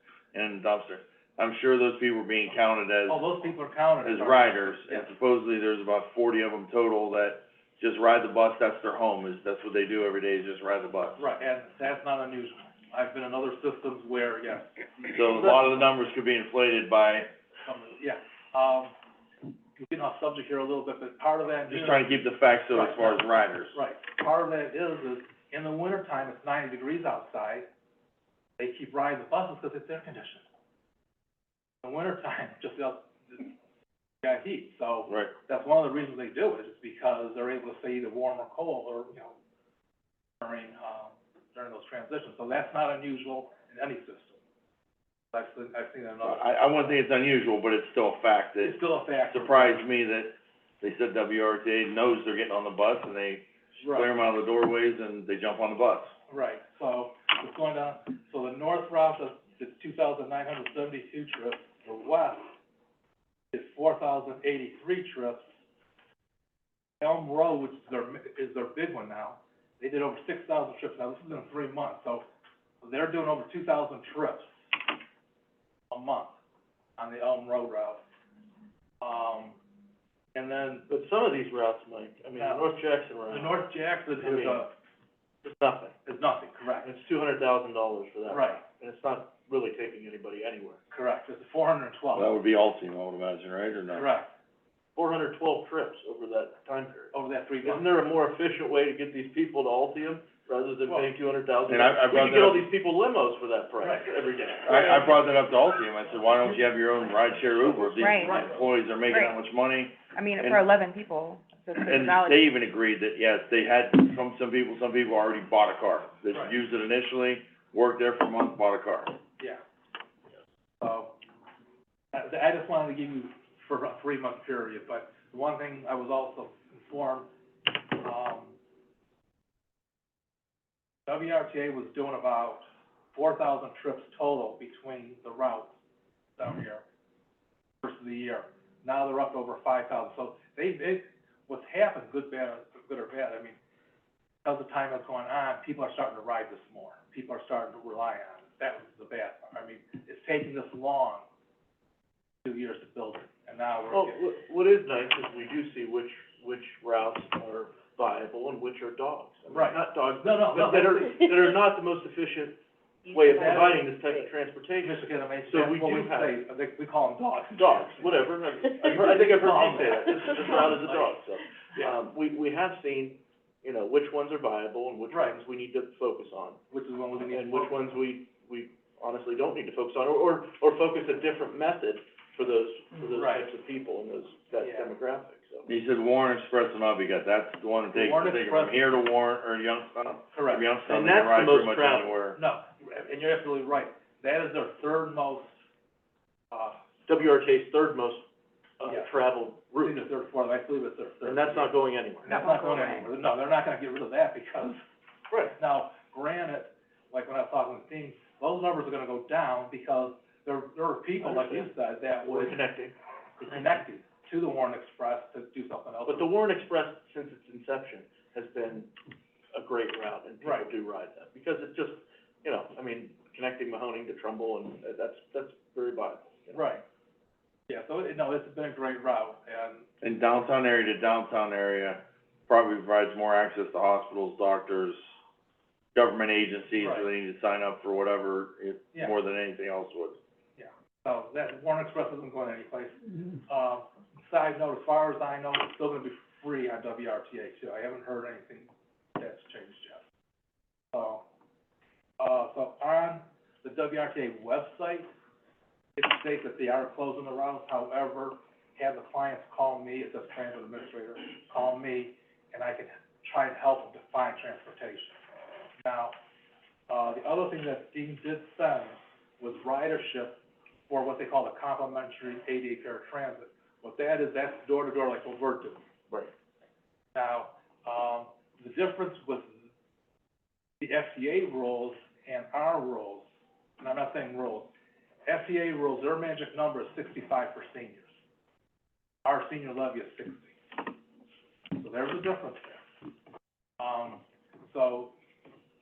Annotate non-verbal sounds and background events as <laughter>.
in the dumpster. I'm sure those people are being counted as, Oh, those people are counted. as riders, and Yeah. supposedly there's about forty of them total that just ride the bus, that's their home, is, that's what they do every day, is just ride the bus. Right, and that's not unusual. I've been in other systems where, yes, So a lot of the numbers could be inflated by, some, yeah, um, we're getting off subject here a little bit, but part of that I'm is. just trying to keep the facts so as far as riders. Right, part of that is, is in the wintertime, it's ninety degrees outside, they keep riding the buses because it's air conditioned. In the wintertime, <laughs> just out, it's got heat, so Right. that's one of the reasons they do it, is because they're able to stay either warm or cold, or, you know, during, um, during those transitions, so that's not unusual in any system. I've seen, I've seen it in other, I, I wouldn't think it's unusual, but it's still a fact that it's still a factor. surprised me that they said WRTA knows they're getting on the bus and they Right. clear them out of the doorways and they jump on the bus. Right, so it's going down, so the north route is, is two thousand nine hundred seventy-two trips, the west is four thousand eighty-three trips. Elm Road, which is their, mi- is their big one now, they did over six thousand trips, now this is in three months, so they're doing over two thousand trips a month on the Elm Road route. Um, and then But some of these routes, Mike, I mean, the Yeah. North Jackson the route, North Jackson I is mean- a, it's nothing, is nothing, correct? and it's two hundred thousand dollars for that. Right, And it's not really taking anybody anywhere. correct, it's four hundred and twelve. That would be Altium, I would imagine, right, or no? Correct, Four hundred twelve trips over that time period. over that three Isn't months. there a more efficient way to get these people to Altium rather than Well- paying two hundred thousand? And I- I brought We could get that all up- these people limos for that price Right. every day. I, I brought that up to Altium, I said, why don't you have your own rideshare Uber, if Right. these employees are making that much money? I mean, And- for eleven people, it's a And valid. they even agreed that, yes, they had, some, some people, some people already bought a car, they Right. used it initially, worked there for a month, bought a car. Yeah. So, I, I just wanted to give you for a three-month period, but the one thing I was also informed, um, WRTA was doing about four thousand trips total between the routes down here, first of the year. Now they're up over five thousand, so they, they, what's happened, good, bad, good or bad, I mean, as the time has gone on, people are starting to ride this more. People are starting to rely on it. That was the bad part. I mean, it's taking this long, two years to build it, and now Well, we're getting. wh- what is nice is we do see which, which routes are viable and which are dogs. I mean, Right. Not dogs, No, no, but no, that are, that's- that are not <laughs> the most efficient way of That- providing this type of transportation. Michigan, I mean, So that's we what we do have- say, they, we call them dogs. dogs, whatever, I, I've heard- I think I've heard you say that, this is just out as a dog, so. Yeah. Um, we, we have seen, you know, which ones are viable and which Right. ones we need to focus on. Which is one we need to. And which ones we, we honestly don't need to focus on, or, or, or focus a different method for those, for those Right. types of people and those, that Yeah. demographic, so. He said Warren Express and Abigat, that's the one that The takes, Warren take it from Express- here to Warren, or Youngstown, Correct. from Youngstown, And they can that's the ride pretty most much traveled. anywhere. No, and you're absolutely right. That is their third most, uh, WRTA's third most, uh, Yeah. traveled I think route, their third, fourth, I believe it's their third. and that's not going anywhere. That's not going anywhere. No, they're not gonna get rid of that because <laughs> Right. Now, granted, like when I was talking with Dean, those numbers are gonna go down because there, there are people, like you said, that We're would connecting. be connected to the Warren Express to do something else. But the Warren Express, since its inception, has been a great route, and people Right. do ride that, because it's just, you know, I mean, connecting Mahoning to Trumbull, and that- that's, that's very viable. you know. Right. Yeah, so, it- no, it's been a great route and, And downtown area to downtown area probably provides more access to hospitals, doctors, government agencies, where they need to sign up for whatever, if, Yeah. more than anything else would. so that Warren Express isn't going anyplace. Um, side note, as far as I know, it's still gonna be free on WRTA too. I haven't heard anything that's changed yet. So, uh, so on the WRTA website, it states that they are closing the routes, however, have the clients call me, it says transit administrator, call me, and I can try and help them to find transportation. Now, uh, the other thing that Dean did send was ridership for what they call the complimentary ADA paratransit. What that is, that's door to door like what we're doing. Right. Now, um, the difference with the FCA rules and our rules, and I'm not saying rules, FCA rules, their magic number is sixty-five for seniors. Our senior levy is sixty. So there's a difference there. Um, so,